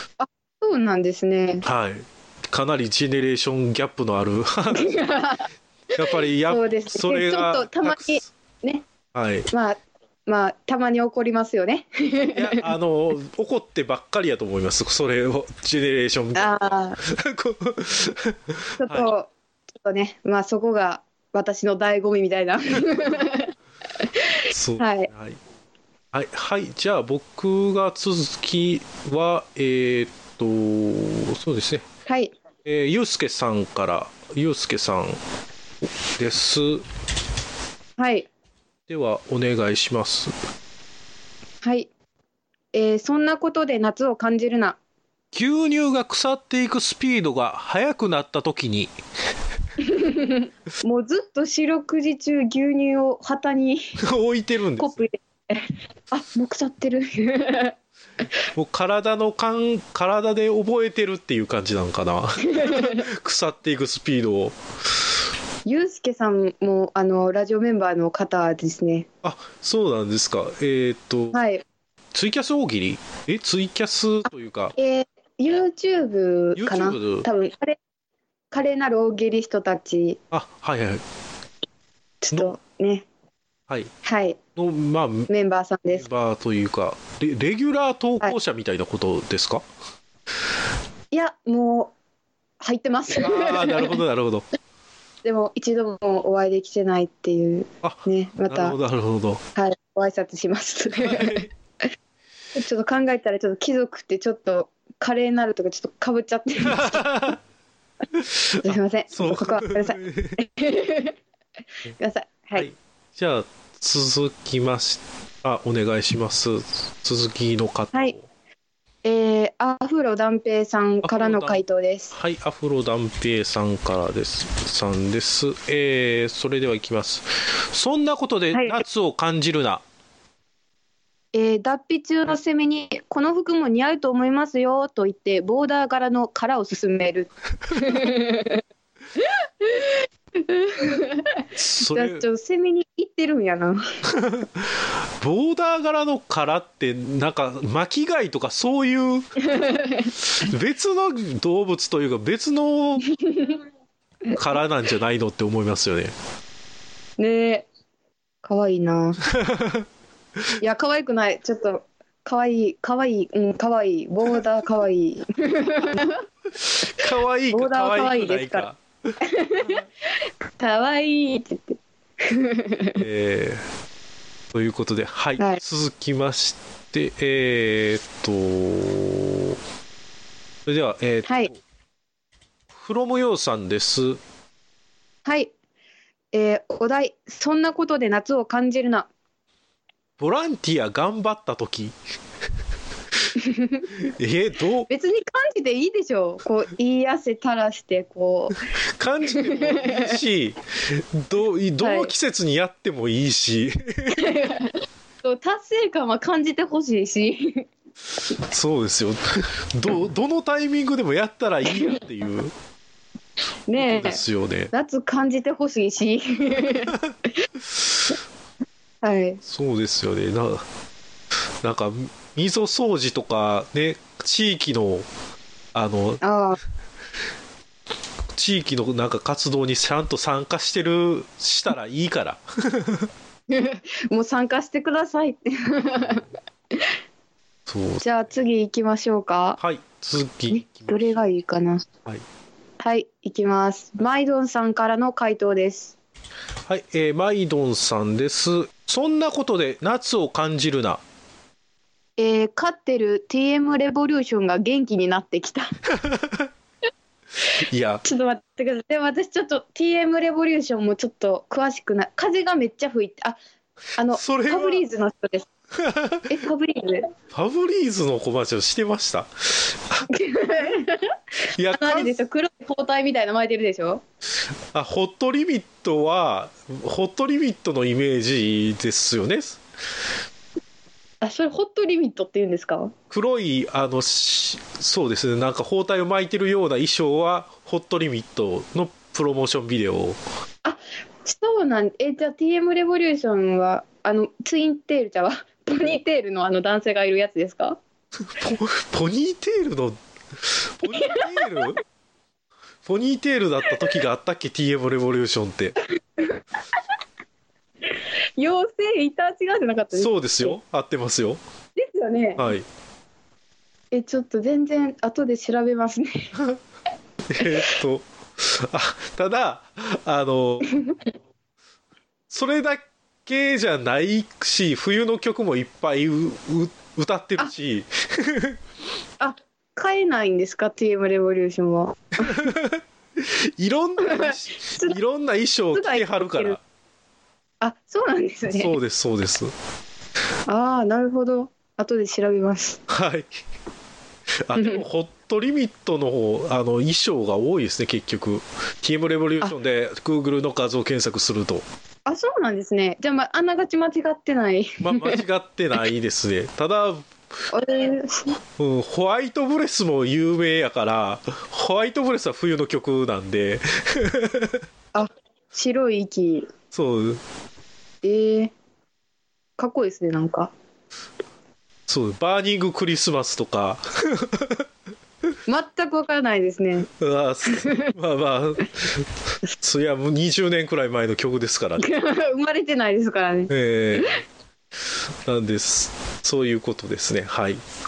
そうなんですね。はい。かなりジェネレーションギャップのあ る。やっぱりやそうですねれがちょっとたまにねはい。いまあまあたまに怒りますよね。やあの怒ってばっかりやと思います。それをジェネレーション。ああこうちょっと、ちょっとねまあそこが私の醍醐味みた いな。 そうはいはい、はいはいじゃあ僕が続きはえーっとそうですねはいえー、ゆうすけさんから、ゆうすけさんです。はいでは、お願いします。はい。えー、そんなことで夏を感じるな。牛乳が腐っていくスピードが速くなった時 に、もうずっと四六時中牛乳を旗に置いてるんでコッす。プ入れて。あもう腐ってる。 もう体の感、体で覚えてるっていう感じなのか な。腐っていくスピードを。ゆうすけさんもあのラジオメンバーの方ですね。あ、そうなんですか。えーっと、はい。ツイキャス大喜利え、ツイキャスというか、えー、YouTube かな YouTube 多分あれ華麗なる大喜利人たちあ、はいはい。ちょっとねはい。はいの、まあ、メメンバーさんでンすバーというか、レレギュラー投稿者みたいなことですか、いやもう入ってますああ、なるほど、なるほど。 でも一度もお会いできてないっていうあねまなるたほど、なるほ ど。 はいご挨拶します ちょっと考えたらちょっと貴族ってちょっと華麗なるとかちょっとかぶっちゃってるんで すけどすいませんそうここはごめんなさいごめんなさいはい、じゃあ、続きましたお願いします続きの方はいえー、アフロ断平さんからの回答です。はい、アフロ断平さんからです。さんです。えー、それではいきます。そんなことではい夏を感じるな。えー、脱皮中のセミに、この服も似合うと思いますよと言って、ボーダー柄の殻を勧める。そじゃあれちょセミに行ってるんやな。ボーダー柄の殻ってなんか巻き貝とかそういう 別の動物というか別の殻なんじゃないのって思いますよね。ねえ、かわいいな。いや、かわいくない。ちょっと、かわいい、かわいい、うん、かわいい。ボーダーかわいい。可愛いボかーダー可は可愛愛いくないですからか。かわいいって言って。えーということで、はい、はい続きまして、えーっと、それでは、えーっと、はいフロムヨウさんです。はい。えーお題、そんなことで夏を感じるな。ボランティア頑張った 時えー、どう別に感じていいでしょう。こう、言い汗垂らして、こう。感じてもいいし、どうどの季節にやってもいいし、そう達成感は感じてほしいし。そうですよ。どどのタイミングでもやったらいいよっていうことねえで。すよね。夏感じてほしいし。はい。そうですよね。ななんか溝掃除とかね地域のあのああ、地域のなんか活動にちゃんと参加してるしたらいいから。もう参加してくださいって。そうじゃあ次行きましょうか。はい続きどれがいいかな。はいはい、行きます。マイドンさんからの回答です。はい、えーマイドンさんです。そんなことで夏を感じるな。えー、飼ってる TM レボリューションが元気になってきた。いやちょっと待ってください。でも私ちょっと TM レボリューションもちょっと詳しくない。風がめっちゃ吹いて、あ、あの、それはファブリーズの人 です。え、ファブリーズファブリーズのコマーシャルしてま した。いやあれでしょ、黒い包帯みたいなの巻いてるでしょあホットリミットはホットリミットのイメージですよね。あ、それホットリミットって言うんですか黒いあのしそうですねなんか包帯を巻いてるような衣装はホットリミットのプロモーションビデオそうなん、え、じゃあ TM レボリューションは、あの、ツインテールじゃわ、 ポニーテールのあの男性がいるやつですかポポニーテールのポニーテールポニーテールだった時があったっけ TM レボリューションって妖精いた違うじゃなかったですそうですよ合ってますよですよね。はいえ、ちょっと全然後で調べますね。 えーっとあただあのそれだけじゃないし冬の曲もいっぱいうう歌ってるし買えないんですか TM レボリューションは。いろんな衣装いろんな衣装を着てはるから。あ、そうなんですね。そうですそうです。ああ、なるほど。後で調べます。はい。あでもホットリミットの方あの衣装が多いですね結局。TM レボリューションで Google の画像検索するとあ、そうなんですね。じゃあ、まあ、あながち間違って ない。ま間違ってないですね。ただ、うん、あれそホワイトブレスも有名やからホワイトブレスは冬の曲なんで白い息。そうえー、かっこいいですね、なんか。そうバーニングクリスマスとか。全くわからないですね。 ああすまあまあそりゃもう20年くらい前の曲ですからね、生まれてないですからね。ええなんですそういうことですねはい